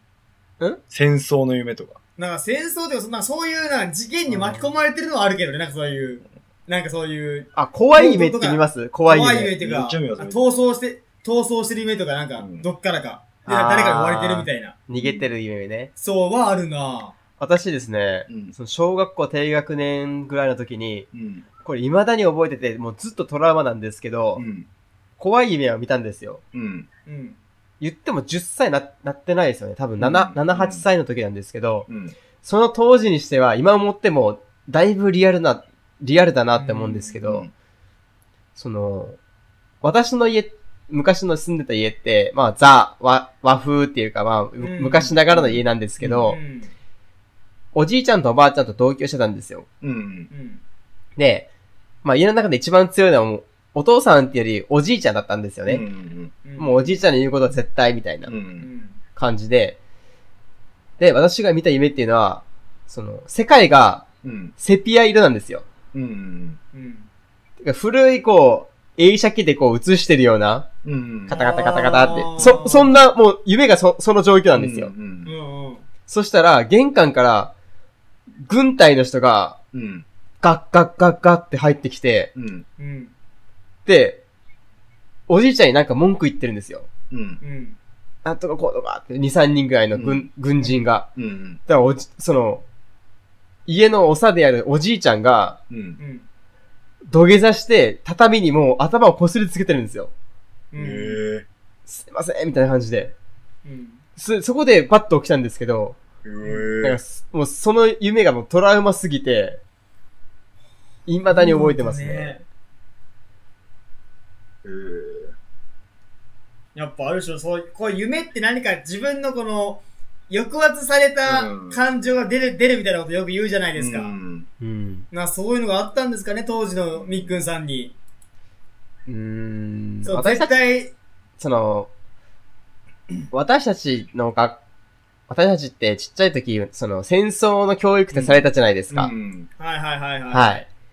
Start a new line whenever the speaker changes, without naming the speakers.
え
戦争の夢とか。
なんか戦争とか、そんなそういうな、事件に巻き込まれてるのはあるけどね、なんかそういう、なんかそういう、
あ、怖い夢って見ます怖い夢。
怖い夢っていう
め
か、
っちゃ見ます
逃走して、逃走してる夢とか、なんか
う、ん
どっからか、で
あー
誰かが追われてるみたいな。
逃げてる夢ね。
そうはあるな
私ですね、
うん。
その小学校低学年ぐらいの時に、
うん。
これ未だに覚えてて、もうずっとトラウマなんですけど、
うん。
怖い夢は見たんですよ。
うん。
うん。
言っても10歳な、なってないですよね。多分
うん
7、7、
うん
8歳の時なんですけど、
うん。
その当時にしては、今思っても、だいぶリアルな、リアルだなって思うんですけど、
うん
その、私の家、昔の住んでた家って、まあ、ザ、和、和風っていうか、まあ、む
うん
昔ながらの家なんですけど、
うん。
おじいちゃんとおばあちゃんと同居してたんですよ。
うん。
うん。
で、まあ、家の中で一番強いのはもう、お父さんっていうよりおじいちゃんだったんですよね。
うん。
うん
もうおじいちゃんの言うことは絶対みたいな
う。
うんん。
感じで、で、私が見た夢っていうのは、その、世界が
うん。
セピア色なんですよ。
うん。
うん。
てか古いこう、映写機でこう映してるような、
うん。
カタカタカタカタって
あー、
そ、そんな、もう夢がそ、その状況なんですよ。
うん
う。んうん。
そしたら、玄関から、軍隊の人が、
うん。
ガッガッガッガッって入ってきて、
うん。
うん。
で、おじいちゃんになんか文句言ってるんですよ。
うん。
うん。
なんとかこうとかって、2、3人ぐらいの軍、軍人が。
うん。
だからおじ、その、家のおさであるおじいちゃんが、
うん。
うん。
土下座して、畳にもう頭を擦りつけてるんですよ。
う
へ
ん。
え。
すいません、みたいな感じで。
うん。
そ、そこでパッと起きたんですけど、
へ
なん
え
か。すもうその夢がもうトラウマすぎて、未だに覚えてますね。
やっぱあるでしょ、そういう、こういう夢って何か自分のこの、抑圧された
うん
感情が出る、出るみたいなことよく言うじゃないですか。
うん。
うん。
な、そういうのがあったんですかね、当時のみっくんさんに。
うーん。
そう、
私た
絶
ち、
対、
その、私たちのが、私たちってちっちゃい時、その戦争の教育ってされたじゃないですか。
うん。
はいはいはいはい。
はい。